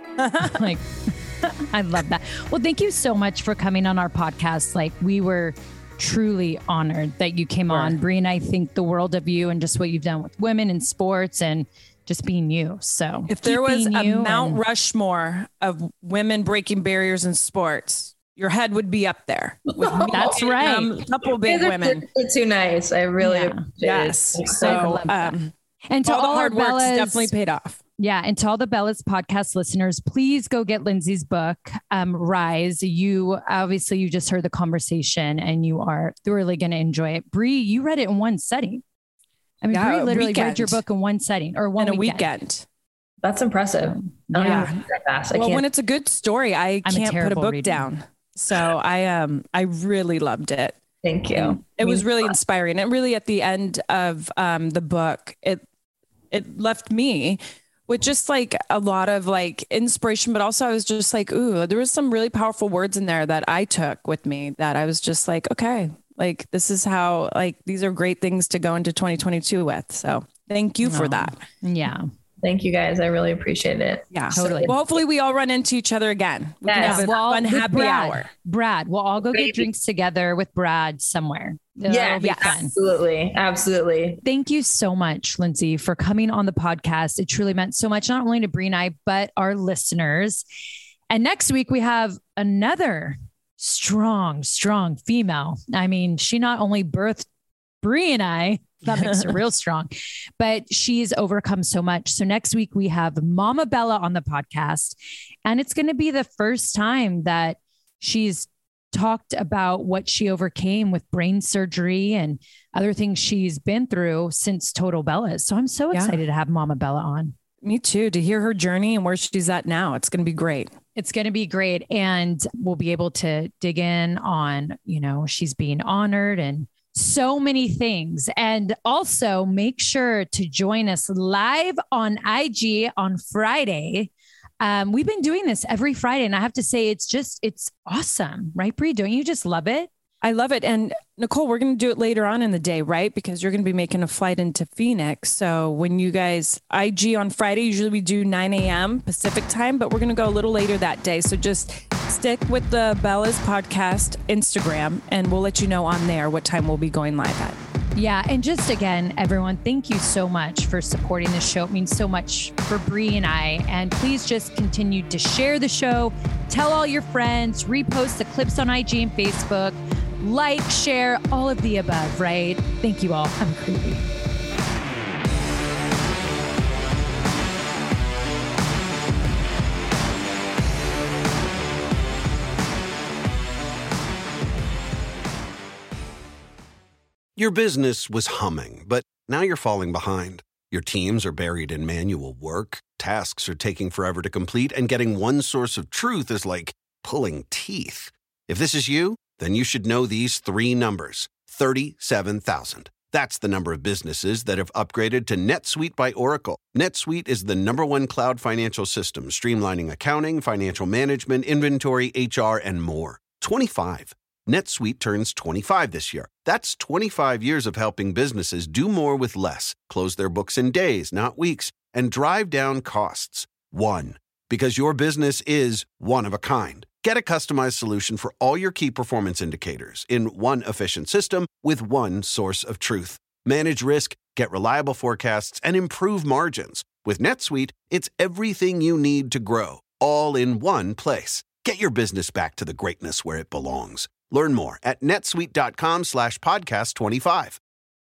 like, I love that. Well, thank you so much for coming on our podcast. Like, we were truly honored that you came on. Brie and I think the world of you and just what you've done with women in sports and just being you. So, If there was a Mount and- Rushmore of women breaking barriers in sports, your head would be up there. With me That's and, right. um, a couple big You guys are women. too- too nice. I really Yeah. appreciate Yes. it. So, love that. um, and to all all, the hard our work's Bellas, definitely paid off. Yeah, and to all the Bella's podcast listeners, please go get Lindsey's book, um, Rise. You obviously you just heard the conversation, and you are thoroughly going to enjoy it. Brie, you read it in one setting. I mean, Yeah, Brie a literally read your book in one setting or one in a weekend. weekend. That's impressive. I don't Yeah. even read that fast. I well, can't. when it's a good story, I I'm can't put a book reader. down. So I um I really loved it. Thank you. It was really inspiring. And really at the end of um the book, it it left me with just like a lot of like inspiration, but also I was just like, ooh, there was some really powerful words in there that I took with me that I was just like, okay, like this is how like these are great things to go into 2022 with. So thank you for Oh. that. Yeah, Thank you guys. I really appreciate it. Yeah. Totally. Well, hopefully we all run into each other again. We can Yes. have a Well, fun happy Brad. hour. Brad, we'll all go Maybe. get drinks together with Brad somewhere. That'll yeah, be yeah, fun. absolutely, absolutely. Thank you so much, Lindsey, for coming on the podcast. It truly meant so much, not only to Brie and I, but our listeners. And next week, we have another strong, strong female. I mean, she not only birthed Brie and I, that makes her real strong, but she's overcome so much. So next week, we have Mama Bella on the podcast. And it's going to be the first time that she's talked about what she overcame with brain surgery and other things she's been through since Total Bella. So I'm so Yeah. excited to have Mama Bella on. Me too. To hear her journey and where she's at now, it's going to be great. It's going to be great. And we'll be able to dig in on, you know, she's being honored and so many things. And also make sure to join us live on IG on Friday. Um, we've been doing this every Friday, and I have to say, it's just, it's awesome, right, Brie? Don't you just love it? I love it. And Nicole, we're going to do it later on in the day, right? Because you're going to be making a flight into Phoenix. So when you guys, IG on Friday, usually we do 9 a.m. Pacific time, but we're going to go a little later that day. So just stick with the Bella's podcast Instagram and we'll let you know on there what time we'll be going live at. Yeah. And just again, everyone, thank you so much for supporting the show. It means so much for Brie and I. And please just continue to share the show, tell all your friends, repost the clips on IG and Facebook, like, share, all of the above, right? Thank you all. I'm creepy. Your business was humming, but now you're falling behind. Your teams are buried in manual work, tasks are taking forever to complete, and getting one source of truth is like pulling teeth. If this is you, then you should know these three numbers 37,000. That's the number of businesses that have upgraded to NetSuite by Oracle. NetSuite is the number one cloud financial system, streamlining accounting, financial management, inventory, HR, and more. 25. NetSuite turns 25 this year. That's 25 years of helping businesses do more with less, close their books in days, not weeks, and drive down costs. One. Because your business is one of a kind. Get a customized solution for all your key performance indicators in one efficient system with one source of truth. Manage risk, get reliable forecasts, and improve margins. With NetSuite, it's everything you need to grow, all in one place. Get your business back to the greatness where it belongs. Learn more at netsuite.com slash podcast 25.